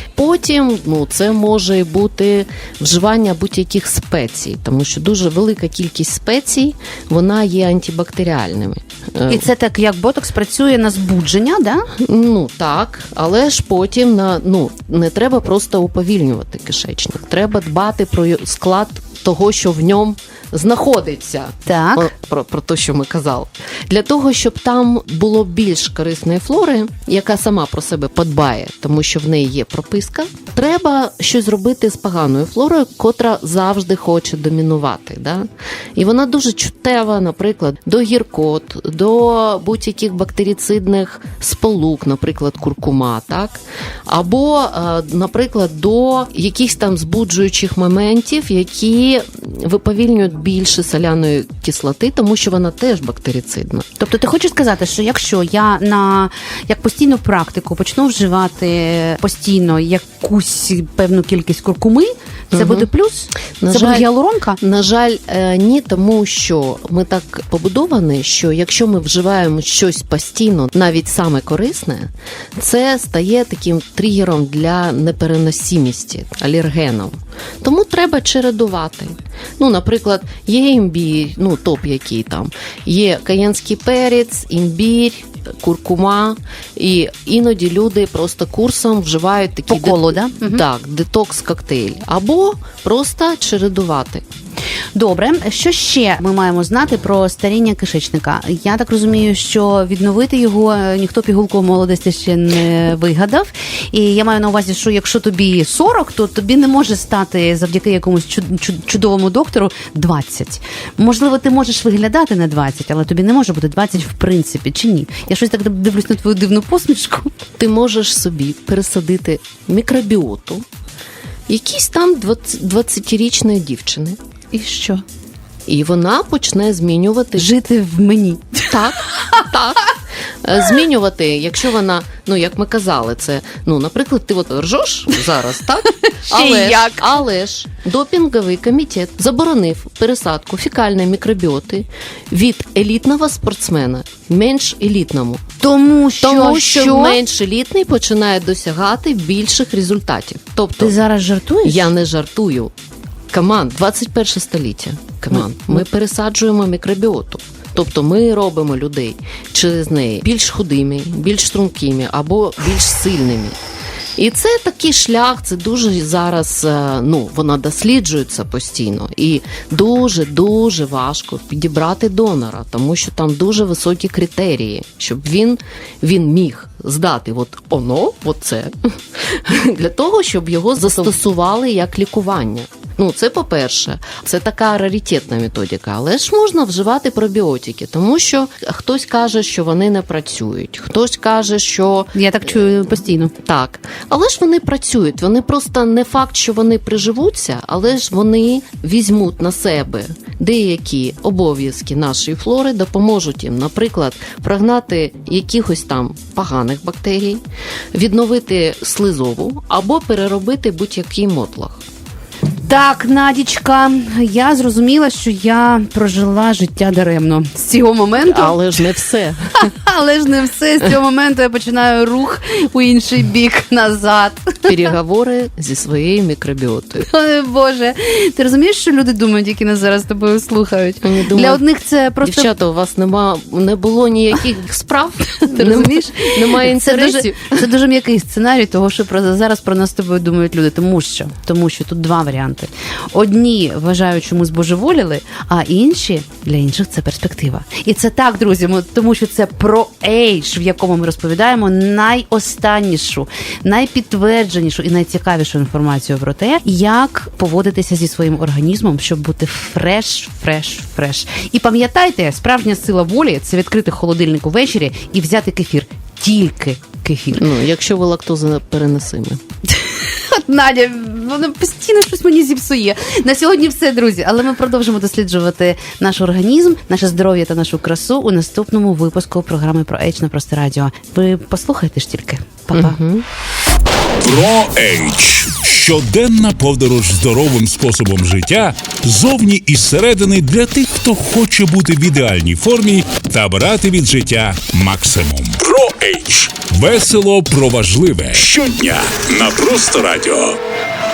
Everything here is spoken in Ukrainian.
Потім ну, це може бути вживання будь-яких спецій, тому що дуже велика кількість спецій вона є антибактеріальними. Е, І це так, як ботокс працює на збудження, да? Ну так, але ж потім на ну не треба просто уповільнювати кишечник. Треба дбати про склад того, що в ньому знаходиться. Так. О, Про, про те, що ми казали. Для того, щоб там було більш корисної флори, яка сама про себе подбає, тому що в неї є прописка, треба щось зробити з поганою флорою, котра завжди хоче домінувати. Да? І вона дуже чутева, наприклад, до гіркот, до будь-яких бактерицидних сполук, наприклад, куркума, так? або, е, наприклад, до якихось там збуджуючих моментів, які виповільнюють більше соляної кислоти, тому що вона теж бактерицидна. Тобто ти хочеш сказати, що якщо я на як постійну практику почну вживати постійно якусь певну кількість куркуми, це Мгм. буде плюс? На це буде гіалуронка? На жаль, е, ні, тому що ми так побудовані, що якщо ми вживаємо щось постійно, навіть саме корисне, це стає таким тригером для непереносимості, алергеном. Тому треба чередувати. Ну, наприклад, є імбір, ну топ який там, є каєнський перець, імбір. Куркума, і іноді люди просто курсом вживають такі По колу, да? Так, детокс коктейль, або просто чередувати. Добре, що ще ми маємо знати про старіння кишечника? Я так розумію, що відновити його е, ніхто пігулку молодості ще не вигадав. І я маю на увазі, що якщо тобі 40, то тобі не може стати завдяки якомусь чуд- чуд- чудовому доктору 20. Можливо, ти можеш виглядати на 20, але тобі не може бути 20 в принципі, чи ні? Я щось так дивлюсь на твою дивну посмішку. Ти можеш собі пересадити мікробіоту якісь там 20 20-річної дівчини, І що? і вона почне змінювати Жити в мені. так, так. Е, змінювати, якщо вона, ну як ми казали, це ну, наприклад, ти от ржеш зараз, так? Але, як. ж, але ж допінговий комітет заборонив пересадку фікальної мікробіоти від елітного спортсмена менш елітному. Тому що, Тому що, менш елітний починає досягати більших результатів. Тобто ти зараз жартуєш? я не жартую. Команд, 21 століття. Команд. Ми пересаджуємо мікробіоту. Тобто ми робимо людей через неї більш худими, більш стрункими або більш сильними. І це такий шлях, це дуже зараз, е, ну, вона досліджується постійно. І дуже дуже важко підібрати донора, тому що там дуже високі критерії, щоб він, він міг здати от оно, оце, для того, щоб його застосували як лікування. Ну, це по-перше, це така раритетна методика, але ж можна вживати пробіотики, тому що хтось каже, що вони не працюють, хтось каже, що Я так чую постійно. так, але ж вони працюють. Вони просто не факт, що вони приживуться, але ж вони візьмуть на себе деякі обов'язки нашої флори, допоможуть їм, наприклад, прогнати якихось там поганих бактерій, відновити слизову або переробити будь-який мотлах. Так, Надічка, я зрозуміла, що я прожила життя даремно з цього моменту, Але ж не все. але ж не все. З цього моменту я починаю рух у інший бік назад. Переговори зі своєю мікробіотою. Ой, Боже, ти розумієш, що люди думають, які нас зараз з тобою слухають? Вони Для одних це просто Дівчата, у вас нема не було ніяких справ. Ти розумієш? Немає Це дуже, це дуже м'який сценарій, того, що про зараз про нас з тобою думають люди. Тому що тому що тут два варіанти. Одні вважають, що ми збожеволіли, а інші для інших це перспектива. І це так, друзі. Ми, тому що це про ейдж, в якому ми розповідаємо найостаннішу, найпідтвердженішу і найцікавішу інформацію про те, як поводитися зі своїм організмом, щоб бути фреш, фреш, фреш. І пам'ятайте, справжня сила волі це відкрити холодильник увечері і взяти кефір. Тільки кефір. Ну, якщо ви лактоза перенесими. Надя, вона постійно щось мені зіпсує. На сьогодні все, друзі. Але ми продовжимо досліджувати наш організм, наше здоров'я та нашу красу у наступному випуску програми про Ейч на Просте Радіо. Ви послухайте ж тільки. Па-па. Про Ейч. Щоденна подорож здоровим способом життя зовні і зсередини для тих, хто хоче бути в ідеальній формі та брати від життя максимум. Про Ейч. Весело про важливе. Щодня на просто радіо.